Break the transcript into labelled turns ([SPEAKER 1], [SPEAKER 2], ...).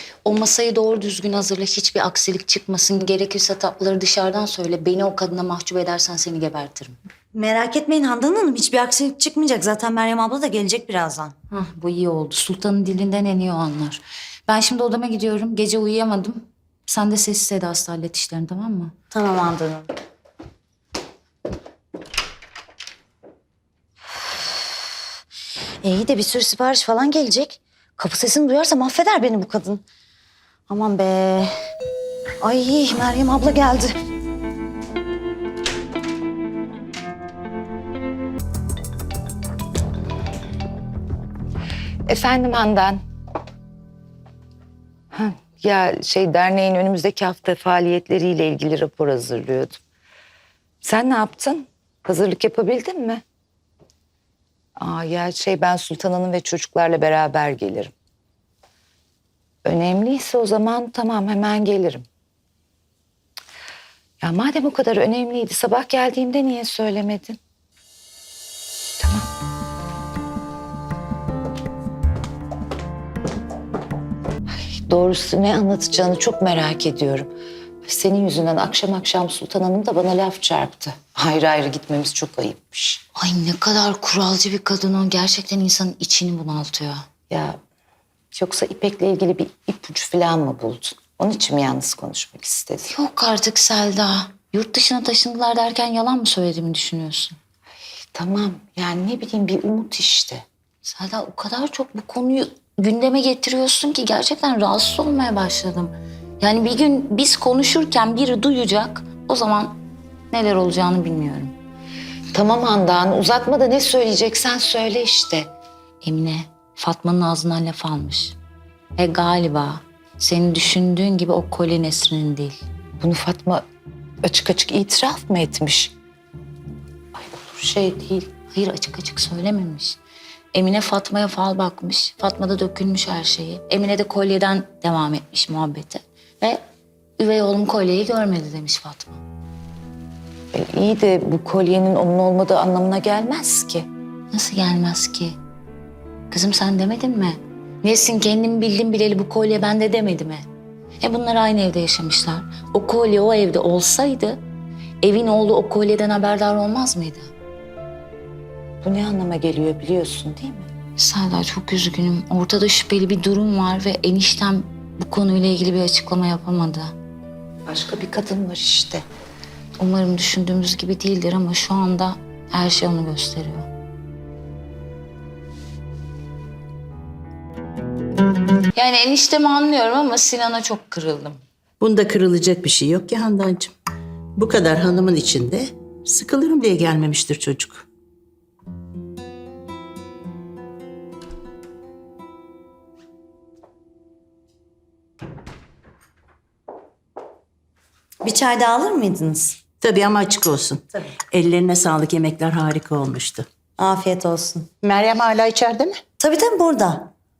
[SPEAKER 1] o masayı doğru düzgün hazırla. Hiçbir aksilik çıkmasın. Gerekirse tatlıları dışarıdan söyle. Beni o kadına mahcup edersen seni gebertirim.
[SPEAKER 2] Merak etmeyin Handan Hanım hiçbir aksilik çıkmayacak. Zaten Meryem abla da gelecek birazdan.
[SPEAKER 1] Hah, bu iyi oldu. Sultanın dilinden en iyi o anlar. Ben şimdi odama gidiyorum. Gece uyuyamadım. Sen de sessiz sedasız hallet işlerini tamam mı?
[SPEAKER 2] Tamam Handan Hanım. E, İyi de bir sürü sipariş falan gelecek. Kapı sesini duyarsa mahveder beni bu kadın. Aman be. Ay Meryem abla geldi.
[SPEAKER 3] Efendim Handan. Ha, ya şey derneğin önümüzdeki hafta faaliyetleriyle ilgili rapor hazırlıyordum. Sen ne yaptın? Hazırlık yapabildin mi? Aa ya şey ben Sultan Hanım ve çocuklarla beraber gelirim. Önemliyse o zaman tamam hemen gelirim. Ya madem o kadar önemliydi sabah geldiğimde niye söylemedin? Doğrusu ne anlatacağını çok merak ediyorum. Senin yüzünden akşam akşam Sultan Hanım da bana laf çarptı. Ayrı ayrı gitmemiz çok ayıpmış.
[SPEAKER 1] Ay ne kadar kuralcı bir kadın o. Gerçekten insanın içini bunaltıyor.
[SPEAKER 3] Ya yoksa İpek'le ilgili bir ipucu falan mı buldun? Onun için mi yalnız konuşmak istedin?
[SPEAKER 1] Yok artık Selda. Yurt dışına taşındılar derken yalan mı söylediğimi düşünüyorsun?
[SPEAKER 3] Tamam yani ne bileyim bir umut işte.
[SPEAKER 1] Selda o kadar çok bu konuyu gündeme getiriyorsun ki gerçekten rahatsız olmaya başladım. Yani bir gün biz konuşurken biri duyacak. O zaman neler olacağını bilmiyorum.
[SPEAKER 3] Tamam Handan uzatma da ne söyleyeceksen söyle işte.
[SPEAKER 1] Emine Fatma'nın ağzından laf almış. Ve galiba senin düşündüğün gibi o kolye Nesrin'in değil.
[SPEAKER 3] Bunu Fatma açık açık itiraf mı etmiş?
[SPEAKER 1] Ay olur şey değil. Hayır açık açık söylememiş. Emine Fatma'ya fal bakmış. Fatma da dökülmüş her şeyi. Emine de kolyeden devam etmiş muhabbete. Ve üvey oğlum kolyeyi görmedi demiş Fatma.
[SPEAKER 3] E, iyi de bu kolyenin onun olmadığı anlamına gelmez ki.
[SPEAKER 1] Nasıl gelmez ki? Kızım sen demedin mi? Nesin kendim bildim bileli bu kolye bende demedi mi? E bunlar aynı evde yaşamışlar. O kolye o evde olsaydı evin oğlu o kolyeden haberdar olmaz mıydı?
[SPEAKER 3] Bu ne anlama geliyor biliyorsun değil mi?
[SPEAKER 1] Selda çok üzgünüm. Ortada şüpheli bir durum var ve eniştem bu konuyla ilgili bir açıklama yapamadı.
[SPEAKER 3] Başka bir kadın var işte.
[SPEAKER 1] Umarım düşündüğümüz gibi değildir ama şu anda her şey onu gösteriyor. Yani eniştemi anlıyorum ama Sinan'a çok kırıldım.
[SPEAKER 4] Bunda kırılacak bir şey yok ki Handancığım. Bu kadar hanımın içinde sıkılırım diye gelmemiştir çocuk.
[SPEAKER 2] Bir çay daha alır mıydınız?
[SPEAKER 4] Tabii ama açık olsun. Ellerine sağlık yemekler harika olmuştu.
[SPEAKER 2] Afiyet olsun.
[SPEAKER 4] Meryem hala içeride mi?
[SPEAKER 2] Tabii tabii burada.